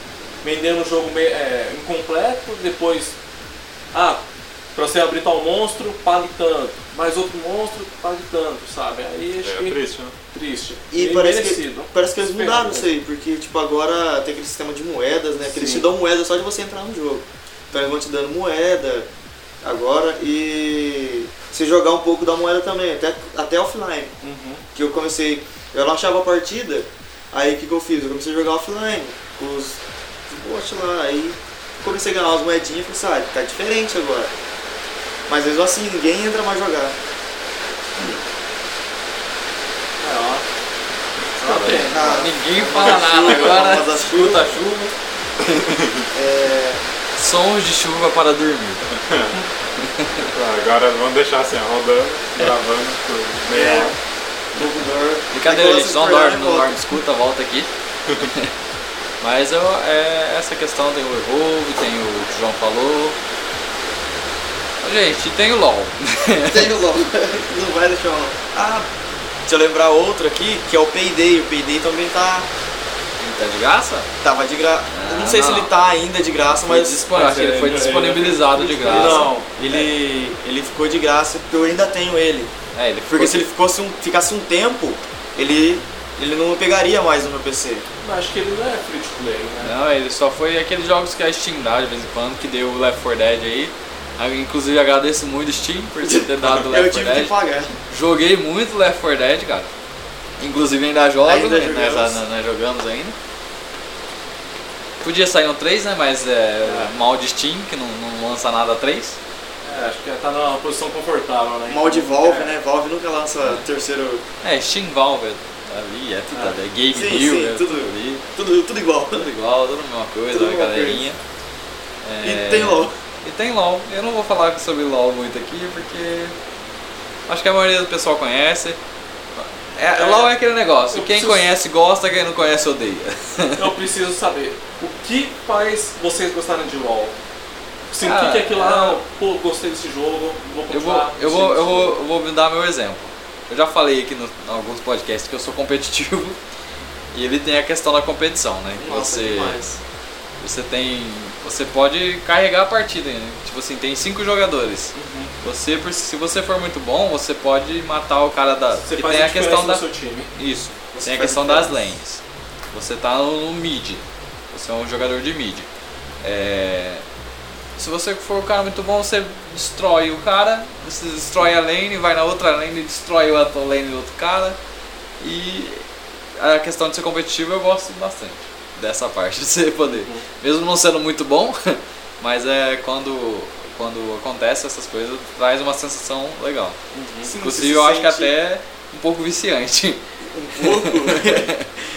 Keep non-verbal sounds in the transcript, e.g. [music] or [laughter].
Vendendo um jogo meio, é, incompleto, depois. Ah, pra você abrir tal monstro, pague tanto. Mais outro monstro, pague tanto, sabe? Aí acho [laughs] É que triste, né? triste. E parece que, merecido. parece que eles mudaram isso Esperado. aí, porque tipo, agora tem aquele sistema de moedas, né? Que eles Sim. te dão moeda só de você entrar no jogo. Então eles vão te dando moeda agora e se jogar um pouco da moeda também, até, até offline. Uhum. Que eu comecei, eu não achava a partida, aí o que, que eu fiz? Eu comecei a jogar offline, com os bots lá, aí comecei a ganhar umas moedinhas e falei, ah, tá diferente agora. Mas mesmo assim ninguém entra mais jogar. É, ó. tá bem. bem. Ah, Ninguém fala nada agora. Mas a Escuta chuva- a chuva. É, Sons de chuva para dormir. Tá, Agora vamos deixar assim, ó, rodando, gravando por meia É. hora. Brincadeira, Nicolas gente, não Fernandes dorme, não volta. dorme, escuta, volta aqui. [laughs] Mas eu, é, essa questão tem o Evolve, tem o que o João falou. Gente, tem o LOL. [laughs] Tem o LOL. [laughs] Não vai deixar o LOL. Ah, deixa eu lembrar outro aqui, que é o Payday. O Payday também tá. Ele tá de graça? Tava de graça. Ah, não sei se não. ele tá ainda de graça, Foi mas. é, disponível, acho que ele foi ele- disponibilizado de graça. Não, ele. ele ficou de graça porque eu ainda tenho ele. É, ele ficou Porque se ele ficasse um, ficasse um tempo, ele. ele não pegaria mais no meu PC. Mas acho que ele não é free to play, né? Não, ele só foi aqueles jogos que a Steam dá de vez em quando, que deu o Left 4 Dead aí. Ah, Inclusive agradeço muito Steam por ter dado o [laughs] Eu Left 4 tive que Dead. pagar. Joguei muito Left 4 Dead, cara. Inclusive ainda jogo, Ainda né? nós, jogamos. nós- nós jogamos ainda. Podia sair no 3, né? Mas é, Ah. mal de Steam, que não, não lança nada 3. É, acho que tá numa posição confortável, né? Mal de Valve, É. né? Valve nunca lança terceiro. É, Steam Valve é ali, é tudo, é Game Ah. Sim, Hill, sim, é tudo. ali. Tudo, tudo igual. [laughs] Tudo igual, tudo a mesma coisa, Tudo a mesma galerinha. É, E tem LOL. E tem LOL. Eu não vou falar sobre LOL muito aqui, porque acho que a maioria do pessoal conhece. É, É. LOL é aquele negócio, Eu quem preciso- conhece gosta, quem não conhece odeia. Eu preciso saber o que faz vocês gostarem de LoL. Sim, o Ah, que, que é aquilo lá? não. Pô, gostei desse jogo, vou Eu vou, continuar. eu vou, eu assistindo. vou, eu vou me dar meu exemplo. Eu já falei aqui no- em alguns podcasts que eu sou competitivo [laughs] e ele tem a questão da competição, né? Que Nossa, você, demais. você tem, você pode carregar a partida, né? tipo assim, tem cinco jogadores. Uhum. Você, por- se você for muito bom, você pode matar o cara da. Você que faz tem a, a questão da no seu time. Isso. Você tem a faz questão das diferença. lanes. Você tá no, no mid. Você é um jogador de mid. É, Se você for um cara muito bom, você destrói o cara, você destrói a lane, vai na outra lane e destrói a outra lane do outro cara. E a questão de ser competitivo eu gosto bastante dessa parte, de você poder. Uhum. Mesmo não sendo muito bom, [laughs] mas é quando, quando acontece essas coisas, traz uma sensação legal. Sim, Inclusive, você eu se acho que sente até um pouco viciante. [laughs] Um pouco. [laughs]